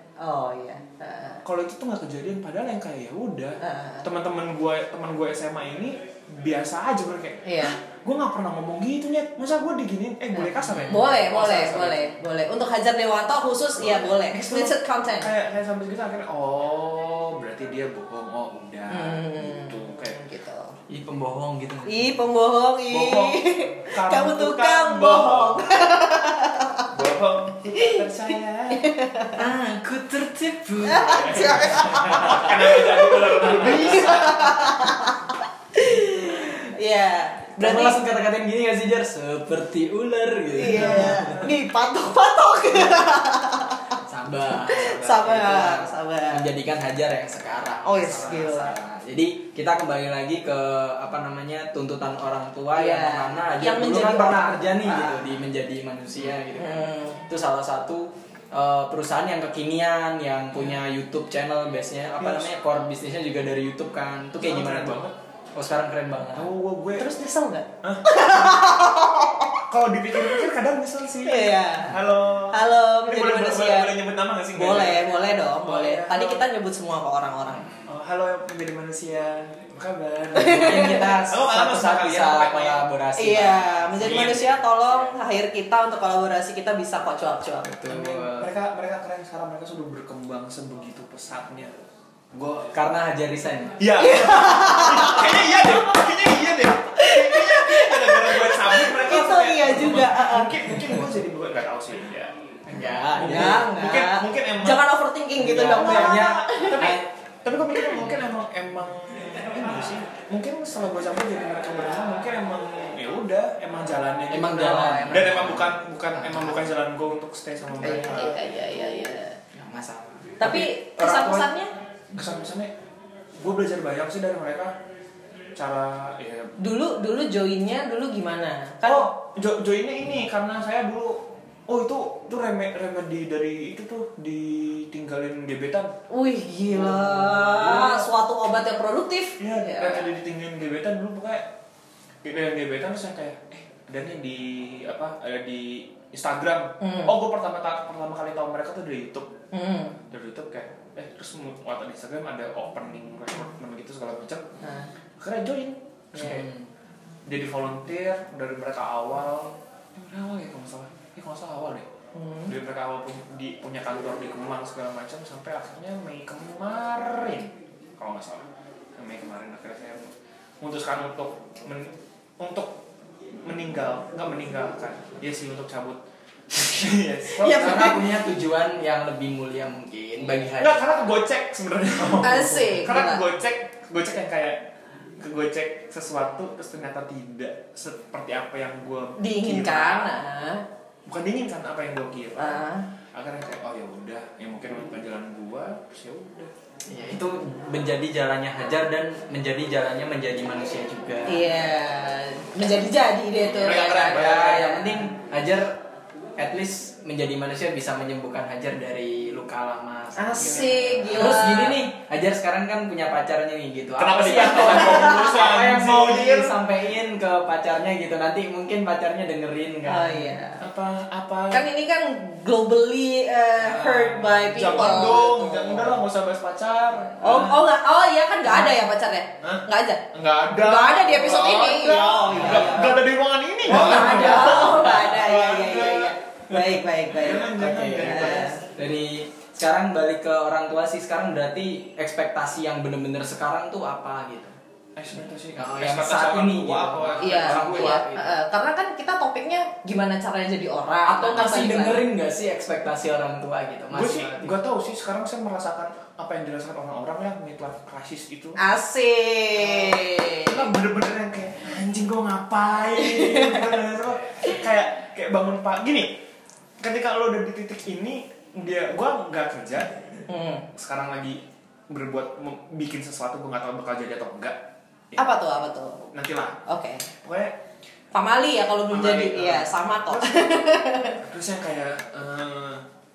Oh iya. Heeh. Kalau itu tuh nggak kejadian. Padahal yang kayak ya udah. Ah. Teman-teman gue, teman gue SMA ini biasa aja mereka. kayak, Iya. "Hah, Gue nggak pernah ngomong gitu nih. Masa gue diginiin? Eh boleh kasar ya? Boleh, Oh, boleh, sorry, sorry. boleh, boleh. Untuk Hajar Dewanto khusus iya boleh. Itu Explicit content. Kayak kayak sampai segitu akhirnya oh berarti dia bohong oh udah gitu kayak Gitu. Ih pembohong gitu. Ih, pembohong, ih. Bohong. Kamu Kamu tukang tukang bohong. bohong percaya Aku tertipu. kenapa jadi ular berbisa Iya. Berarti Berarti langsung kata-kata yang gini gak sih Jar? Seperti ular gitu. Iya. Nih, patok-patok. Sabar. Sabar, Itulah sabar. Menjadikan hajar yang sekarang. Oh, yes, Sabar, gila. sabar. Jadi kita kembali lagi ke apa namanya tuntutan orang tua Iya. yang mana Hajar Yang dulu menjadi kan pernah orang- kerja nih Ah. gitu di menjadi manusia gitu. kan. Hmm. Itu salah satu eh, perusahaan yang kekinian yang punya Iya. YouTube channel base-nya apa Yes. namanya core bisnisnya juga dari YouTube kan. Itu kayak Sekarang gimana keren tuh? banget. Oh sekarang keren banget. tahu gue gue Terus nyesel nggak? kalau dipikir-pikir kadang nyesel sih Iya. halo Halo, Ini menjadi boleh, manusia. boleh, boleh nyebut nama gak sih? Boleh, boleh dong, Oh, boleh. iya. Tadi kita nyebut semua ke orang-orang. Oh, halo yang menjadi manusia apa kabar Mungkin kita Oh, Aku malah satu masuk saat kalian, bisa pokoknya. kolaborasi. ya, Iya, menjadi Iya. manusia tolong akhir kita untuk kolaborasi kita bisa kok cuap-cuap. Iya. Betul. mereka mereka keren sekarang mereka sudah berkembang sebegitu pesatnya gue Karena Hajar resign. Iya. Kayaknya iya deh. Kayaknya iya deh. Kayaknya iya. gara-gara gue sabit mereka Itu langsung kayak- iya juga, heeh. Mungkin mungkin gue jadi gue nggak tahu sih ya. Enggak, Mungkin- Ya, mungkin- mungkin emang- Jangan overthinking gitu Iya, dong, makanya- Bang. Tapi tapi gue mikir mungkin emang emang ini sih. Mungkin setelah gue campur jadi mereka berdua mungkin emang ya udah emang jalannya. gitu. Emang jalan, emang Dan emang bukan bukan emang bukan jalan gue untuk stay sama Iya, mereka. iya, iya, iya. Enggak masalah. Tapi Tapi orang tua- kesan-kesannya Kesan-kesannya gue belajar banyak sih dari mereka cara ya dulu dulu joinnya dulu gimana? Kan oh, jo joinnya ini karena saya dulu oh itu itu reme remedi dari itu tuh ditinggalin gebetan. Wih gila, suatu obat yang produktif. Iya, Ya. remedi ditinggalin gebetan dulu pokoknya ditinggalin gebetan terus saya kayak eh ada nih di apa ada di Instagram. Hmm. Oh, gue pertama ta- pertama kali tahu mereka tuh dari YouTube. Hmm. Dari YouTube kayak eh terus mu- waktu di Instagram ada opening recruitment gitu segala macam. Nah, Akhirnya join. Terus kayak jadi volunteer dari mereka awal eh, dari awal ya kalau nggak salah ya kalau nggak salah awal deh Hmm. dari mereka awal pun di, punya kantor di Kemang segala macam sampai akhirnya Mei kemarin kalau nggak salah Mei kemarin akhirnya saya memutuskan untuk men- untuk meninggal nggak meninggalkan ya sih untuk cabut Iya yes. Ya, Karena punya tujuan yang lebih mulia mungkin bagi Enggak, Hajar. karena kegocek sebenarnya. Asik, karena gila. kegocek, kegocek yang kayak kegocek sesuatu terus ternyata tidak seperti apa yang gue diinginkan. Nah, Bukan diinginkan apa yang gue kira. Ah. Akhirnya kayak oh ya udah, ya mungkin bukan jalan gue, terus ya udah. Ya, itu menjadi jalannya Hajar dan menjadi jalannya menjadi manusia juga. Iya, menjadi jadi deh tuh. Mereka ya, keren, ya, Ya, ya. yang penting Hajar at least menjadi manusia bisa menyembuhkan Hajar dari luka lama. Asik, gila. Terus gini nih, Hajar sekarang kan punya pacarnya nih gitu. Kenapa apa sih yang dipantau sama bonus, apa yang mau anjir? disampaikan ke pacarnya gitu? Nanti mungkin pacarnya dengerin kan. Oh iya. Apa apa? Kan ini kan globally uh, heard by people. Ah. jangan dong, gitu. jangan udah lah nggak usah bahas pacar. Oh, oh nggak, oh iya kan nggak ada ya pacarnya? Hah? Nggak ada. Nggak ada. Nggak ada di episode ini. Oh, iya, Nggak- iya. nggak ada di ruangan ini. Oh nggak ada, oh nggak ada, iya Nggak iya iya. ada. iya. Baik baik baik. Jangan, Oke, jangan, jangan ya. bahas. dari sekarang balik ke orang tua sih sekarang berarti ekspektasi yang bener-bener sekarang tuh apa gitu? Eh, Ekspektasi, Oh, yang ekspektasi saat orang ini gitu. tua apa? Iya, Orang ya, tua, iya. gitu. Eh, karena kan kita topiknya gimana caranya jadi orang Atau apa gitu? masih gimana. dengerin gak sih ekspektasi orang tua gitu? gue sih Masih nggak tahu sih sekarang saya merasakan apa yang dirasakan orang-orang yang midlife crisis itu Asik. kita kan bener-bener yang kayak anjing gue ngapain Bener-bener, kayak kayak bangun pagi gini ketika lo udah di titik ini dia gue nggak kerja Hmm. sekarang lagi berbuat mem- bikin sesuatu gue nggak tahu bakal jadi atau enggak ya, Apa tuh apa tuh? nantilah Oke. pokoknya Famali ya kalau belum Famali, jadi, eh. iya sama kok. terus yang kayak eh,